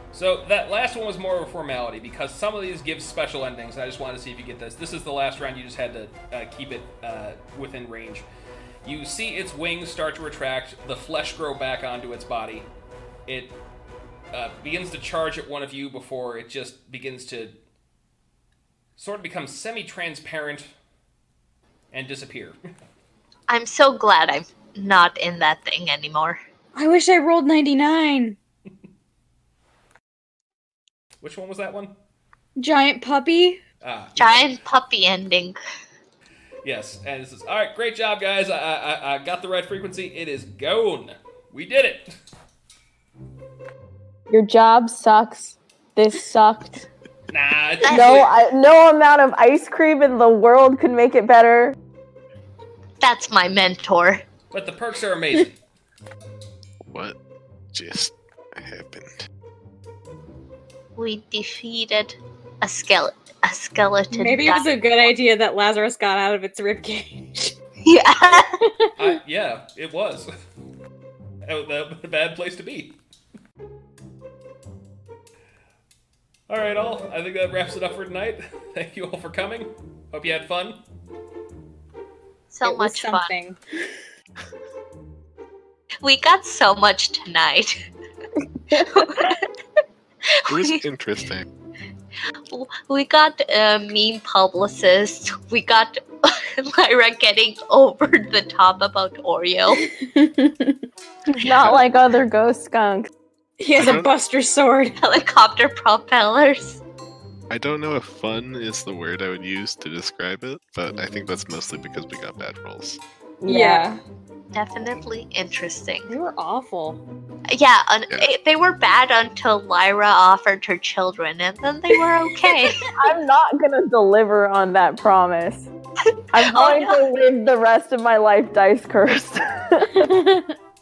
So that last one was more of a formality because some of these give special endings. And I just wanted to see if you get this. This is the last round. You just had to uh, keep it uh, within range. You see its wings start to retract. The flesh grow back onto its body. It uh, begins to charge at one of you before it just begins to sort of become semi-transparent and disappear. I'm so glad I'm not in that thing anymore. I wish I rolled 99. Which one was that one? Giant puppy. Ah, Giant puppy ending. Yes, and it says, "All right, great job, guys. I, I, I got the right frequency. It is gone. We did it." Your job sucks. This sucked. Nah, it's That's- No, I, no amount of ice cream in the world could make it better. That's my mentor. but the perks are amazing. What just happened? We defeated a skeleton. A skeleton. Maybe it was guy. a good idea that Lazarus got out of its ribcage. yeah. I, yeah, it was. That was a bad place to be. All right, all. I think that wraps it up for tonight. Thank you all for coming. Hope you had fun. So It was much fun. something. We got so much tonight. It was interesting. we got a meme publicist. We got Lyra getting over the top about Oreo. Not like other ghost skunks. He has a Buster sword. Helicopter propellers. I don't know if fun is the word I would use to describe it, but I think that's mostly because we got bad rolls. Yeah. Definitely interesting. They were awful. Yeah, un- Yeah. It, they were bad until Lyra offered her children, and then they were okay. I'm not gonna deliver on that promise. I'm Oh, going to live the rest of my life dice cursed. All